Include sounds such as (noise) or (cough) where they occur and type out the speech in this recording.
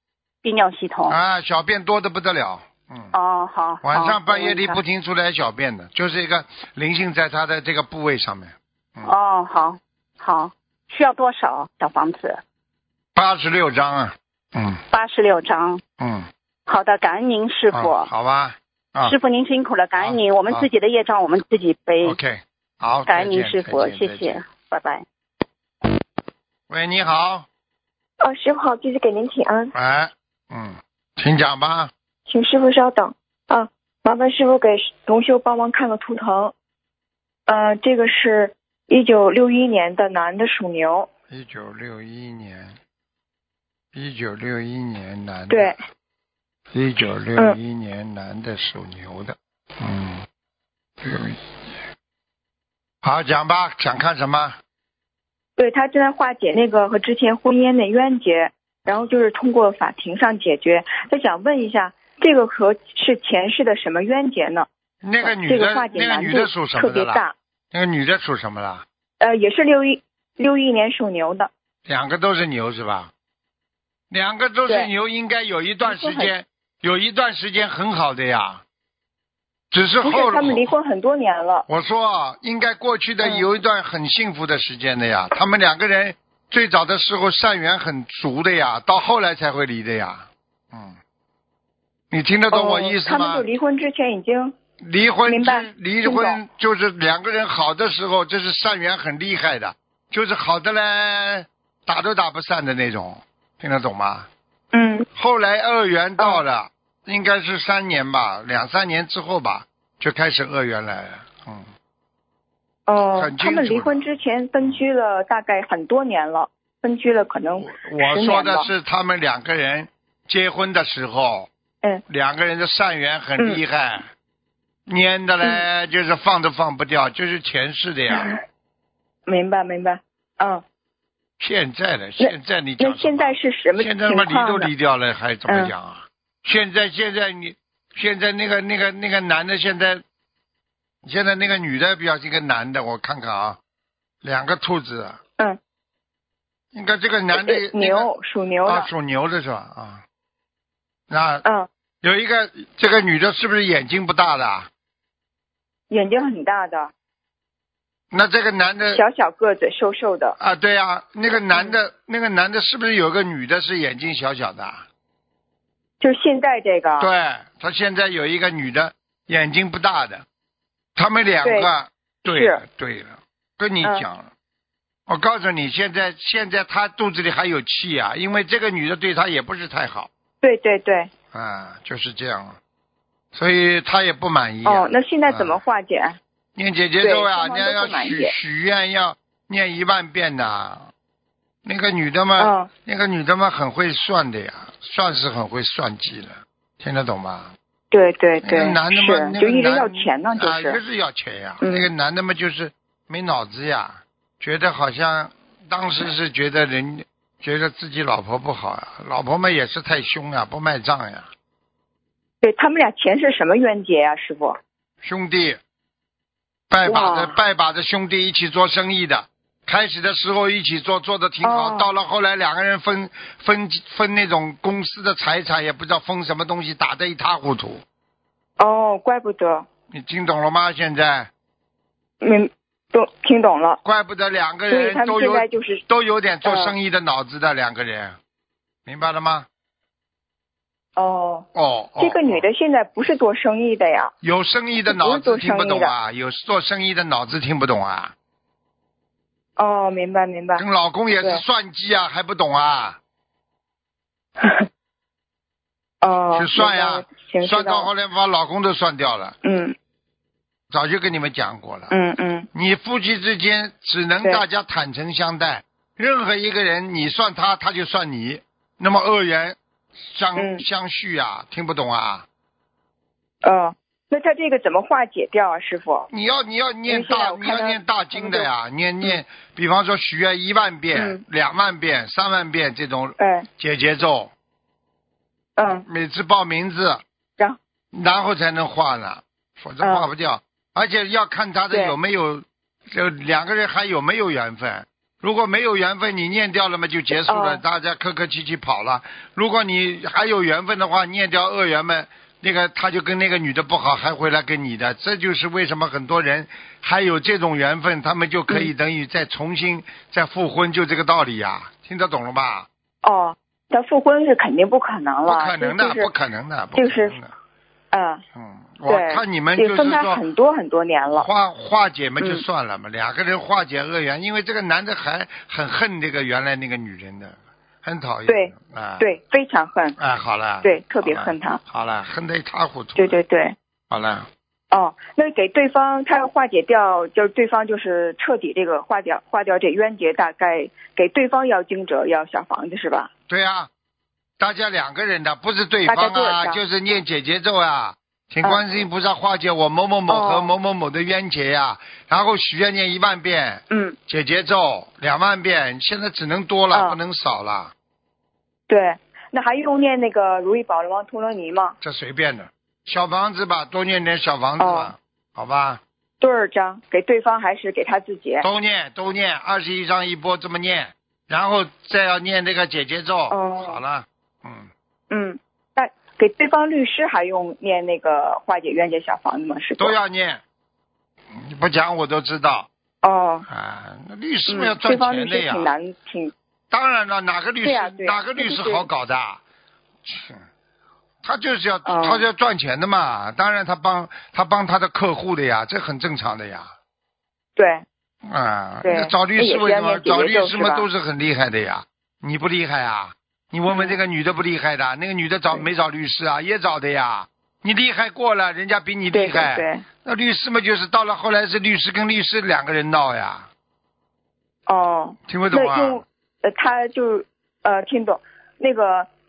泌尿系统。啊，小便多的不得了，嗯，哦，好。晚好上半夜里。我不问停出来小便的，就是一个灵性在他的这个部位上面，他哦，好，好，需要多少小房子？八十六张啊，嗯八十六张。嗯，好的，感恩您师傅，啊好吧，啊师傅您辛苦了，感好恩您，我们好自己的业障我们自己背， ，OK，好，感恩再您见师傅，再见谢再见谢，拜拜。喂，你好，呃，师傅好，弟子给您请安，喂，嗯，请讲吧。请师傅稍等啊，麻烦师傅给同修帮忙看个图腾。呃，这个是一九六一年的男的属牛，一九六一年，一九六一年男的，对，一九六一年男的属牛的，嗯，六一年。好，讲吧，想看什么？对他正在化解那个和之前婚姻的冤结，然后就是通过法庭上解决。他想问一下，这个和是前世的什么冤结呢？那个女这的个化，解那个难女度的属什特么的别啦？大，那个女的属什么啦？呃，也是六一六一年属牛的，两个都是牛是吧？两个都是对牛，应该有一段时离婚间，有一段时间很好的呀，只是不后是他们离婚很多年了，我说，应该过去的嗯有一段很幸福的时间的呀。他们两个人最早的时候善缘很足的呀，到后来才会离的呀。嗯，你听得懂我意哦思他们吗？就离婚之前已经离婚明白之离听婚懂就是两个人好的时候，这是善缘很厉害的，就是好的嘞，打都打不散的那种，听得懂吗？嗯后来恶缘到了，应该是三年吧，两三年之后吧，就开始恶缘来了。嗯。哦很，清楚他们离婚之前分居了大概很多年了，分居了可能我我10说年的吧是他们两个人结婚的时候，嗯两个人的善缘很厉害，粘的嘞、嗯就是放都放不掉，就是前世的呀。明白明白，嗯，现在的现在你讲什那么现在是什么情现在他妈况离呢？都离掉了，还怎么嗯讲啊？现在现在你现在那个那个那个男的现在现在那个女的比较这个男的，我看看啊，两个兔子，嗯，你看这个男的呃那个牛属牛啊的，属牛的是吧？啊，那嗯，有一个这个女的，是不是眼睛不大的啊？眼睛很大的，那这个男的小小个子，瘦瘦的，啊，对啊，那个男的，那个男的是不是有个女的是眼睛小小的啊？就是现在这个，对，他现在有一个女的眼睛不大的，他们两个对对是了对了，跟你嗯讲了，我告诉你，现在现在他肚子里还有气啊，因为这个女的对他也不是太好对对对，啊，就是这样了，所以他也不满意、啊。哦，那现在怎么化解？啊念姐姐咒啊，对你要双方都要不满许意许愿要念一万遍的。那个女的嘛，嗯，那个女的嘛，很会算的呀，算是很会算计的，听得懂吗？对对那个对，男的嘛，是那就个一直男要钱呢，就，啊，就是是要钱呀。嗯那个男的嘛，就是没脑子呀，觉得好像当时是觉得人觉得自己老婆不好呀，老婆嘛也是太凶呀，不卖账呀，对他们俩钱是什么冤结呀，师傅？兄弟，拜把的哇拜把的兄弟一起做生意的，开始的时候一起做，做的挺好，哦到了后来两个人分分分那种公司的财产，也不知道分什么东西，打得一塌糊涂。哦，怪不得，你听懂了吗？现在，明懂听懂了，怪不得两个所以人他都们现有在就是都有点做嗯生意的脑子的、两个人，明白了吗？哦，哦，哦这个女的现在不是做生意的呀，有生意的脑子不是做听不生意的懂啊，有做生意的脑子听不懂啊，哦，明白明白，跟老公也是对算计啊，还不懂啊？ (laughs) 哦，去算呀明白了行，算知道到了后来把老公都算掉了，嗯早就跟你们讲过了。嗯嗯，你夫妻之间只能对大家坦诚相待，任何一个人你算他，他就算你，那么恶缘相、嗯相续啊，听不懂啊？哦，那他这个怎么化解掉啊，师傅？你要你要念现大在我你看要他念大经的呀，念念，比方说许愿一万遍嗯、两万遍、三万遍这种哎，解结咒，嗯，每次报名字，然然后才能化呢，否则嗯化不掉。而且要看他的对有没有，这两个人还有没有缘分。如果没有缘分，你念掉了嘛就结束了，哦大家客客气气跑了。如果你还有缘分的话，念掉恶缘们，那个他就跟那个女的不好，还回来跟你的。这就是为什么很多人还有这种缘分，他们就可以等于再重新再复婚，就这个道理呀、听得懂了吧？哦，他复婚是肯定不可能不了，可能的，就是不可能的，不就可是能的。嗯，嗯，我对，看你们对就是分开说很多很多年了。化化解嘛，就嗯算了嘛，两个人化解恶缘，因为这个男的还很恨这个原来那个女人的，很讨厌。对，啊，，对，非常恨。哎，好了。对特别好了恨他。好了，恨得一塌糊涂。对。对对。好了，哦，那给对方他要化解掉，就是对方就是彻底这个化掉化掉这冤结，大概给对方要经者要小房子是吧？对啊，大家两个人的，不是对大概方多啊，少就是念姐姐咒啊。请观世音菩萨化解我某某某和哦某某某的冤结呀、然后许愿念一万遍，嗯，姐姐咒两万遍，现在只能多了，啊不能少了，对。那还用念那个如意宝龙王陀罗尼吗？这随便的。小房子吧，多念点小房子哦吧，好吧，多少张？给对方还是给他自己？都念都念，二十一章一波这么念，然后再要念这个姐姐咒，哦好了，嗯，嗯，那给对方律师还用念那个化解冤结小房子吗？是不都要念，你不讲我都知道哦。啊。那律师嗯们要，对赚方钱律师的呀，挺难，挺当然了，哪个律师、对呀啊对呀哪个律师就是好搞的啊？切他就是要、哦他就要赚钱的嘛，当然他帮他帮他的客户的呀，这很正常的呀。对，啊，对那找律师为什么？那也是要找念律解决咒师嘛是吧都是很厉害的呀，你不厉害啊？你问问这个女的不厉害的，那个女的找嗯对没找律师啊？也找的呀。你厉害过了，人家比你对厉对害。对，那律师嘛，就是到了后来是律师跟律师两个人闹呀，哦，听不懂那啊用？呃，他就是呃，听懂那个